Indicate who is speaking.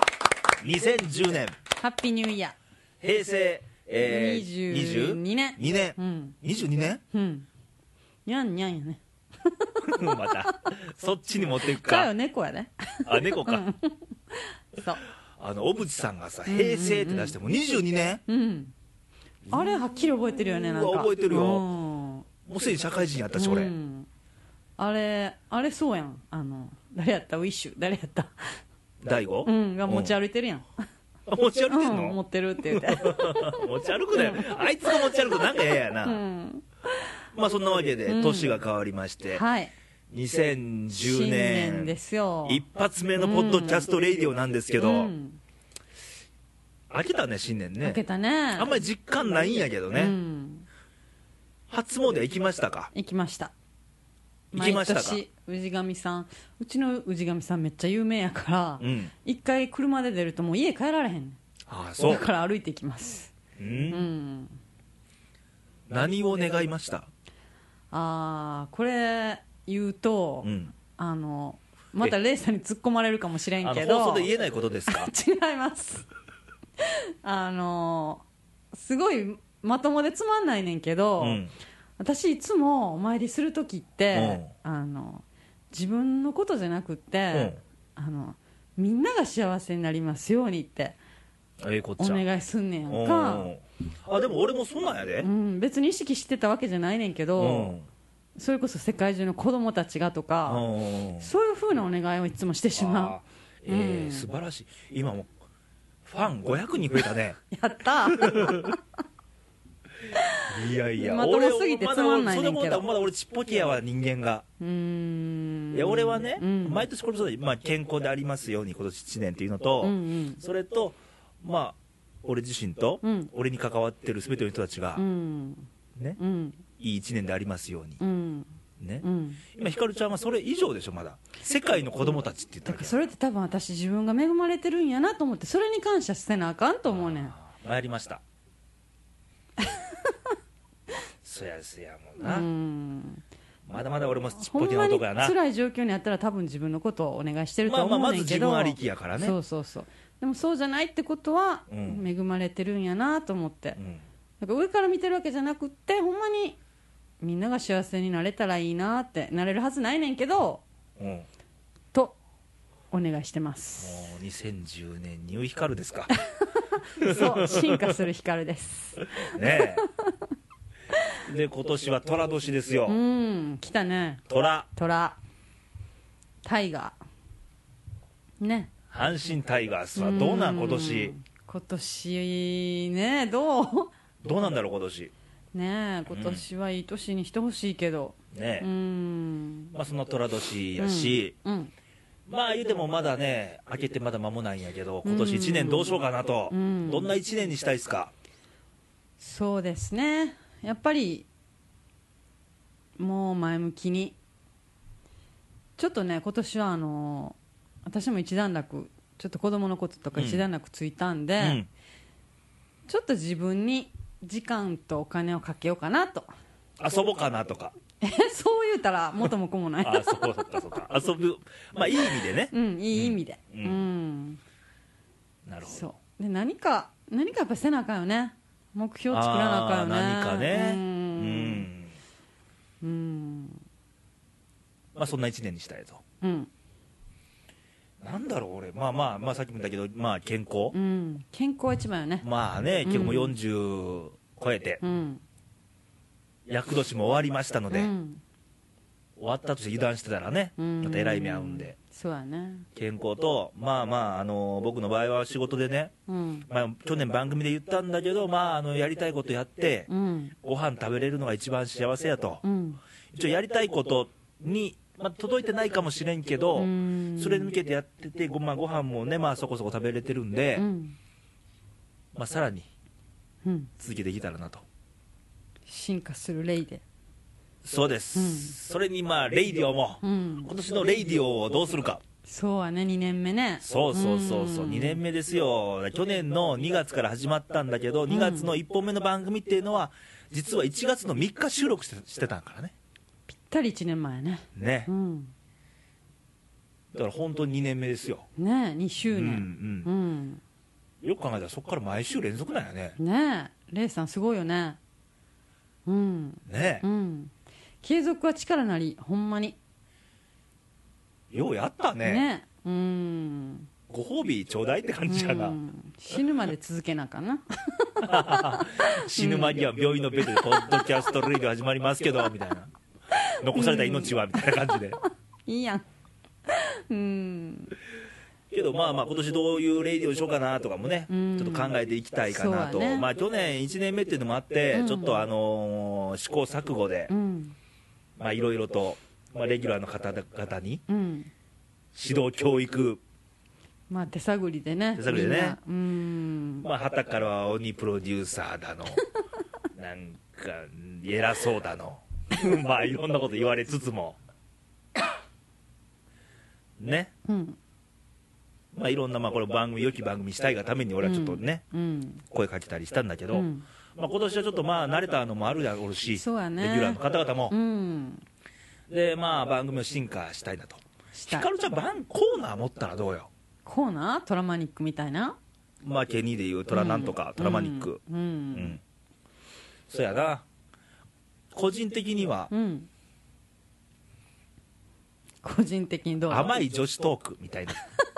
Speaker 1: 2010年
Speaker 2: ハッピーニューイヤ
Speaker 1: 平成、えー、
Speaker 2: 22年
Speaker 1: 2年、
Speaker 2: ーうん
Speaker 1: 22年
Speaker 2: うんにゃんにゃんやね
Speaker 1: ま たそっちに持っていく
Speaker 2: かよ
Speaker 1: か
Speaker 2: 猫やね
Speaker 1: あ猫か
Speaker 2: そう
Speaker 1: あの小渕さんがさ平成って出しても22年
Speaker 2: うんあれはっきり覚えてるよねなん
Speaker 1: う
Speaker 2: か
Speaker 1: わ覚えてるよ
Speaker 2: うん
Speaker 1: もうすでに社会人やったし
Speaker 2: う
Speaker 1: 俺
Speaker 2: んあれあれそうやんあの誰やったウィッシュ誰 やった
Speaker 1: 大悟
Speaker 2: うんが持ち
Speaker 1: 歩
Speaker 2: 歩いてるやん、
Speaker 1: 持ち歩いて
Speaker 2: うんん、持
Speaker 1: の
Speaker 2: ってるって言って
Speaker 1: 持ち歩くなよあいつが持ち歩くとなんか嫌や
Speaker 2: う
Speaker 1: なんまあそんなわけで
Speaker 2: うん
Speaker 1: 年が変わりまして
Speaker 2: はい
Speaker 1: 2010
Speaker 2: 新年で
Speaker 1: 年
Speaker 2: すよ
Speaker 1: 一発目のポッドキャストレイディオなんですけ
Speaker 2: う
Speaker 1: ど
Speaker 2: ん
Speaker 1: 開けたね新年
Speaker 2: 開け
Speaker 1: ね
Speaker 2: たね
Speaker 1: あんまり実感ないんやけど
Speaker 2: う
Speaker 1: ね
Speaker 2: ん、
Speaker 1: 初詣行きましたか
Speaker 2: 行きました
Speaker 1: 行きましたか
Speaker 2: 毎年氏神さんうちの氏神さんめっちゃ有名やから
Speaker 1: うん
Speaker 2: 一、回車で出るともう家帰られへんねん
Speaker 1: ああそ
Speaker 2: だ
Speaker 1: う
Speaker 2: から歩いていきます
Speaker 1: う
Speaker 2: うんん
Speaker 1: 何を願いました
Speaker 2: ああこれ言うと、
Speaker 1: うん
Speaker 2: あのまたレイさんに突っ込まれるかもしれん
Speaker 1: あ
Speaker 2: け
Speaker 1: の
Speaker 2: ど
Speaker 1: 放送で言えないことですか
Speaker 2: 違います あのすごいまともでつまんないねんけど、
Speaker 1: うん
Speaker 2: 私いつもお参りする時って、あの自分のことじゃなくって、あのみんなが幸せになりますようにって
Speaker 1: ええこっ
Speaker 2: お
Speaker 1: ちゃ
Speaker 2: 願いすんねやん
Speaker 1: う
Speaker 2: か
Speaker 1: ん、あでも俺もそんなんやで
Speaker 2: うん、別に意識してたわけじゃないねんけ
Speaker 1: う
Speaker 2: ど、
Speaker 1: ん
Speaker 2: それこそ世界中の子供たちがとか、
Speaker 1: うん
Speaker 2: そういうふうなお願いをいつもしてしまう
Speaker 1: あーえー
Speaker 2: うん
Speaker 1: 素晴らしい今もファン500人増えた ね
Speaker 2: や った
Speaker 1: いやいや
Speaker 2: まともすぎてつまんないねんけ
Speaker 1: 俺まだ俺
Speaker 2: ど
Speaker 1: それもまだ俺ちっぽけやわ人間が、
Speaker 2: うーん
Speaker 1: いや俺はね、
Speaker 2: うん
Speaker 1: 毎年これそうだまあ、健康でありますように今年1年っていうのと、
Speaker 2: うんうん
Speaker 1: それとまあ俺自身と、
Speaker 2: うん
Speaker 1: 俺に関わってる全ての人たちが、
Speaker 2: うん
Speaker 1: ね
Speaker 2: うん
Speaker 1: いい1年でありますように
Speaker 2: う、ん
Speaker 1: ね
Speaker 2: うん
Speaker 1: 今ひかるちゃんはそれ以上でしょまだ世界の子供たちって言った
Speaker 2: だ
Speaker 1: わ
Speaker 2: か
Speaker 1: け
Speaker 2: らそれって多分私自分が恵まれてるんやなと思ってそれに感謝せなあかんと思うねん
Speaker 1: 参りました そやそやもん
Speaker 2: う
Speaker 1: な、
Speaker 2: ん
Speaker 1: まだまだ俺もちっ
Speaker 2: ほ
Speaker 1: ぽ
Speaker 2: ん
Speaker 1: け
Speaker 2: ま
Speaker 1: な
Speaker 2: に
Speaker 1: 男やな
Speaker 2: 辛い状況にあったら多分自分のことをお願いしてると
Speaker 1: まあ
Speaker 2: は
Speaker 1: まあ
Speaker 2: 思う
Speaker 1: ま
Speaker 2: ね
Speaker 1: ず
Speaker 2: ん
Speaker 1: 自
Speaker 2: けど、
Speaker 1: 分ありきやからね
Speaker 2: そうそうそうでもそうじゃないってことは
Speaker 1: うん
Speaker 2: 恵まれてるんやなと思って、
Speaker 1: うん
Speaker 2: なんか上から見てるわけじゃなくってほんまにみんなが幸せになれたらいいなってなれるはずないねんけど
Speaker 1: うん、も
Speaker 2: とお願いしてます
Speaker 1: う2010年ニューヒカルです か
Speaker 2: そう進化する 光です
Speaker 1: ねえで今年は寅年ですよ
Speaker 2: うん来たね
Speaker 1: 寅
Speaker 2: 虎タイガーね
Speaker 1: 阪神タイガースはどうなん今年
Speaker 2: 今年ねどう
Speaker 1: どうなんだろう今年
Speaker 2: ねえ今年はいい年にしてほしいけど
Speaker 1: ねえ、
Speaker 2: うん
Speaker 1: まあその寅年やし、
Speaker 2: うん
Speaker 1: まあ言うてもまだね明けてまだ間もないんやけど今年1年どうしようかなと、
Speaker 2: うん
Speaker 1: どんな1年にしたいですか
Speaker 2: そうですねやっぱりもう前向きにちょっとね今年はあの私も一段落ちょっと子供のこととか一段落ついたんで、
Speaker 1: うん
Speaker 2: ちょっと自分に時間とお金をかけようかなと
Speaker 1: 遊ぼうかなとか
Speaker 2: えそう言うたら元も子もない
Speaker 1: あそうそっかそっか遊ぶまあいい意味でね
Speaker 2: うんいい意味で
Speaker 1: う
Speaker 2: うんん、
Speaker 1: うんなるほど
Speaker 2: そうで何か何かやっぱせなあかんよね目標作らなあかんよね
Speaker 1: あー何かねう
Speaker 2: う
Speaker 1: んん
Speaker 2: うん
Speaker 1: まあそんな1年にしたいと
Speaker 2: うん、
Speaker 1: なんだろう俺まあまあまあさっきも言ったけどまあ健康
Speaker 2: うん、健康は一番よね
Speaker 1: まあね結構もう40超えて
Speaker 2: うん
Speaker 1: 厄年も終わりましたので
Speaker 2: うん
Speaker 1: 終わったとして油断してたらね
Speaker 2: うん
Speaker 1: またえらい目合うんで
Speaker 2: そうやね
Speaker 1: 健康とまあまああの僕の場合は仕事でね
Speaker 2: うん
Speaker 1: まあ去年番組で言ったんだけどまああのやりたいことやって
Speaker 2: うん
Speaker 1: ご飯食べれるのが一番幸せやと
Speaker 2: うん
Speaker 1: 一応やりたいことにまあ届いてないかもしれんけど、
Speaker 2: うん
Speaker 1: それに向けてやってて、ごまあ、ご飯もね、まあ、そこそこ食べれてるんで、
Speaker 2: うん
Speaker 1: まあ、さらに
Speaker 2: うん
Speaker 1: 続けていけたらなと、
Speaker 2: 進化するレイで
Speaker 1: そうです、
Speaker 2: うん
Speaker 1: それにまあ、レイディオも、
Speaker 2: うん
Speaker 1: 今年のレイディオをどうするか、
Speaker 2: そうやね2年目ね
Speaker 1: そうそうそうそう、
Speaker 2: ん
Speaker 1: 2年目ですよ、去年の2月から始まったんだけど、2月の1本目の番組っていうのは、実は1月の3日収録してしてたんからね、
Speaker 2: ぴったり1年前やね
Speaker 1: ね
Speaker 2: う、ん
Speaker 1: だから本当に2年目ですよ、
Speaker 2: ねえ2周
Speaker 1: うん
Speaker 2: 年うん、
Speaker 1: うん、よく考えたらそこから毎週連続なんやね
Speaker 2: ねえレイさんすごいよねうん
Speaker 1: ね
Speaker 2: う、ん継続は力なりほんまに
Speaker 1: ようやったね
Speaker 2: ねえうん
Speaker 1: ご褒美ちょうだいって感じやな、
Speaker 2: うん死ぬまで続けなあかんな
Speaker 1: 死ぬ間際病院のベッドで「ポッドキャストレディオ始まりますけど」みたいな「残された命は」みたいな感じで
Speaker 2: いいやんうん
Speaker 1: けどまあまあ今年どういうレディオにしようかなとかもね、
Speaker 2: うん
Speaker 1: ちょっと考えていきたいかなと、
Speaker 2: そうやね
Speaker 1: まあ去年1年目っていうのもあって、
Speaker 2: うん
Speaker 1: ちょっとあのー試行錯誤で、
Speaker 2: うん
Speaker 1: まあいろいろと、まあ、レギュラーの方々に
Speaker 2: うん
Speaker 1: 指導教育
Speaker 2: まあ手探りでね
Speaker 1: 手探りでね
Speaker 2: みんなうん
Speaker 1: まあはたからは鬼プロデューサーだ のなんか偉そうだの まあいろんなこと言われつつもね
Speaker 2: うん
Speaker 1: まあいろんなまあこれ番組良き番組したいがために俺はちょっとね、
Speaker 2: うん
Speaker 1: 声かけたりしたんだけど、
Speaker 2: うん
Speaker 1: まあ、今年はちょっとまあ慣れたのもあるだろうし、
Speaker 2: そうやね
Speaker 1: レギュラーの方々も、
Speaker 2: うん
Speaker 1: でまあ番組を進化したいなと、
Speaker 2: した
Speaker 1: ひ
Speaker 2: い
Speaker 1: かるちゃん、番コーナー持ったらどうよ、
Speaker 2: コーナートラマニックみたいな
Speaker 1: まあ、ケニーでいうトラなんとか、トラマニック、
Speaker 2: うん
Speaker 1: うん、そやな、個人的には
Speaker 2: うん、うん個人的にどう
Speaker 1: 甘い女子トークみた いな、